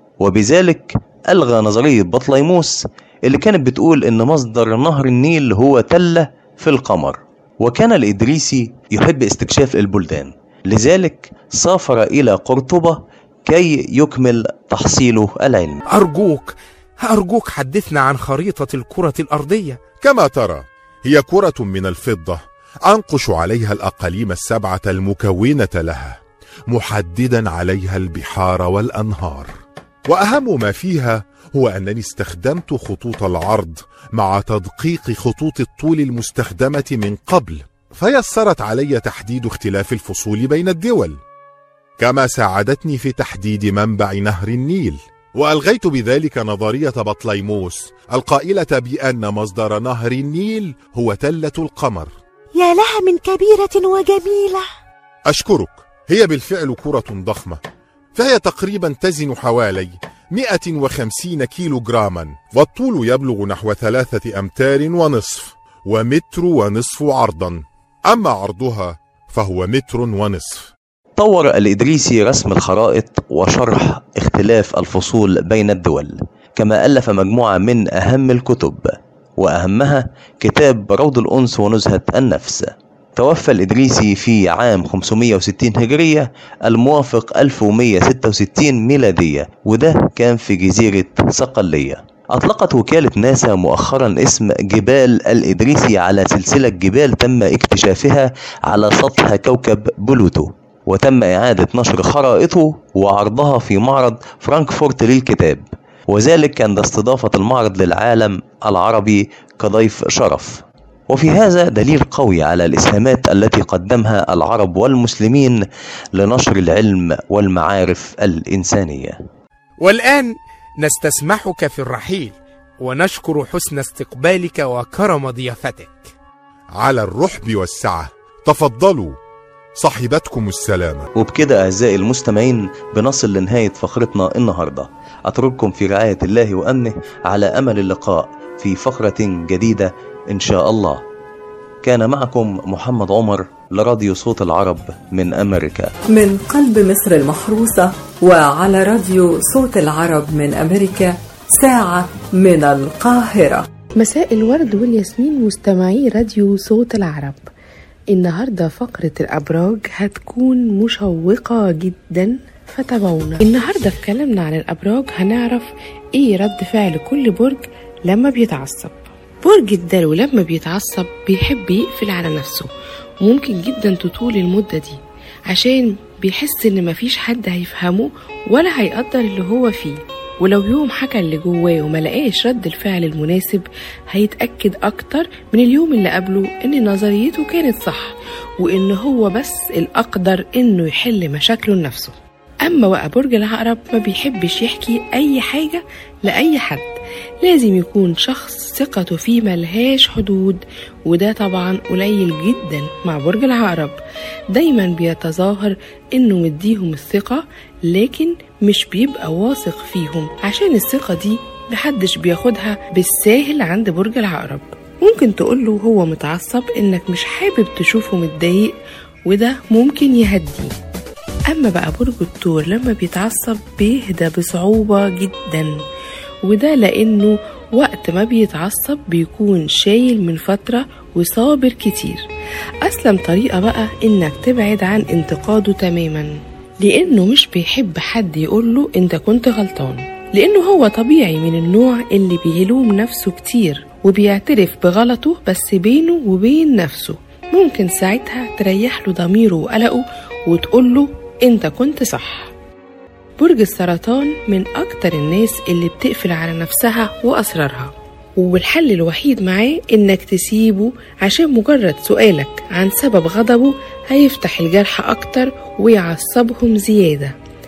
وبذلك ألغى نظرية بطليموس اللي كانت بتقول إن مصدر نهر النيل هو تلة في القمر وكان الإدريسي يحب استكشاف البلدان. لذلك سافر إلى قرطبة كي يكمل تحصيله العلمي أرجوك أرجوك حدثنا عن خريطة الكرة الأرضية. كما ترى هي كرة من الفضة أنقش عليها الأقاليم السبعة المكونة لها محددا عليها البحار والأنهار. وأهم ما فيها هو أنني استخدمت خطوط العرض مع تدقيق خطوط الطول المستخدمة من قبل فيسرت علي تحديد اختلاف الفصول بين الدول. كما ساعدتني في تحديد منبع نهر النيل. وألغيت بذلك نظرية بطليموس القائلة بأن مصدر نهر النيل هو تلة القمر. يا لها من كبيرة وجميلة. أشكرك. هي بالفعل كرة ضخمة. فهي تقريبا تزن حوالي 150 كيلو جراما والطول يبلغ نحو ثلاثة أمتار ونصف ومتر ونصف عرضا. أما عرضها فهو متر ونصف. طور الإدريسي رسم الخرائط وشرح اختلاف الفصول بين الدول كما ألف مجموعة من أهم الكتب وأهمها كتاب روض الأنس ونزهة النفس. توفى الإدريسي في عام 560 هجرية الموافق 1166 ميلادية وده كان في جزيرة صقلية. أطلقت وكالة ناسا مؤخرا اسم جبال الإدريسي على سلسلة جبال تم اكتشافها على سطح كوكب بلوتو وتم إعادة نشر خرائطه وعرضها في معرض فرانكفورت للكتاب وذلك عند استضافة المعرض للعالم العربي كضيف شرف. وفي هذا دليل قوي على الإسهامات التي قدمها العرب والمسلمين لنشر العلم والمعارف الإنسانية. والآن نستسمحك في الرحيل ونشكر حسن استقبالك وكرم ضيافتك. على الرحب والسعة. تفضلوا. صاحبتكم السلامة. وبكده أعزائي المستمعين بنصل لنهاية فقرتنا النهاردة. أترككم في رعاية الله وأمنه على أمل اللقاء في فقرة جديدة إن شاء الله. كان معكم محمد عمر لراديو صوت العرب من أمريكا. من قلب مصر المحروسة وعلى راديو صوت العرب من أمريكا ساعة من القاهرة. مساء الورد والياسمين مستمعي راديو صوت العرب. النهاردة فقرة الأبراج هتكون مشوقة جدا فتابعونا النهاردة في كلامنا عن الأبراج هنعرف إيه رد فعل كل برج لما بيتعصب. برج الدلو لما بيتعصب بيحب يقفل على نفسه. ممكن جدا تطول المدة دي عشان بيحس إن مفيش حد هيفهمه ولا هيقدر اللي هو فيه. ولو يوم حكى اللي جواه وما لقاش رد الفعل المناسب هيتأكد أكتر من اليوم اللي قبله إن نظريته كانت صح وإن هو بس الأقدر إنه يحل مشاكله لنفسه. أما بقى برج العقرب ما بيحبش يحكي أي حاجة لأي حد. لازم يكون شخص ثقته فيه ملهاش حدود وده طبعا قليل جدا مع برج العقرب. دايما بيتظاهر إنه مديهم الثقة لكن مش بيبقى واثق فيهم عشان الثقة دي محدش بياخدها بالساهل عند برج العقرب. ممكن تقوله هو متعصب إنك مش حابب تشوفه متضايق وده ممكن يهديه. أما بقى برج الثور لما بيتعصب بيهدى بصعوبة جدا. وده لأنه وقت ما بيتعصب بيكون شايل من فترة وصابر كتير. أسلم طريقة بقى إنك تبعد عن انتقاده تماما. لأنه مش بيحب حد يقوله أنت كنت غلطان. لأنه هو طبيعي من النوع اللي بيلوم نفسه كتير وبيعترف بغلطه بس بينه وبين نفسه. ممكن ساعتها تريح له ضميره وقلقه وتقول له أنت كنت صح. برج السرطان من أكتر الناس اللي بتقفل على نفسها وأسرارها. والحل الوحيد معاه إنك تسيبه عشان مجرد سؤالك عن سبب غضبه هيفتح الجرح أكتر ويعصبهم زيادة.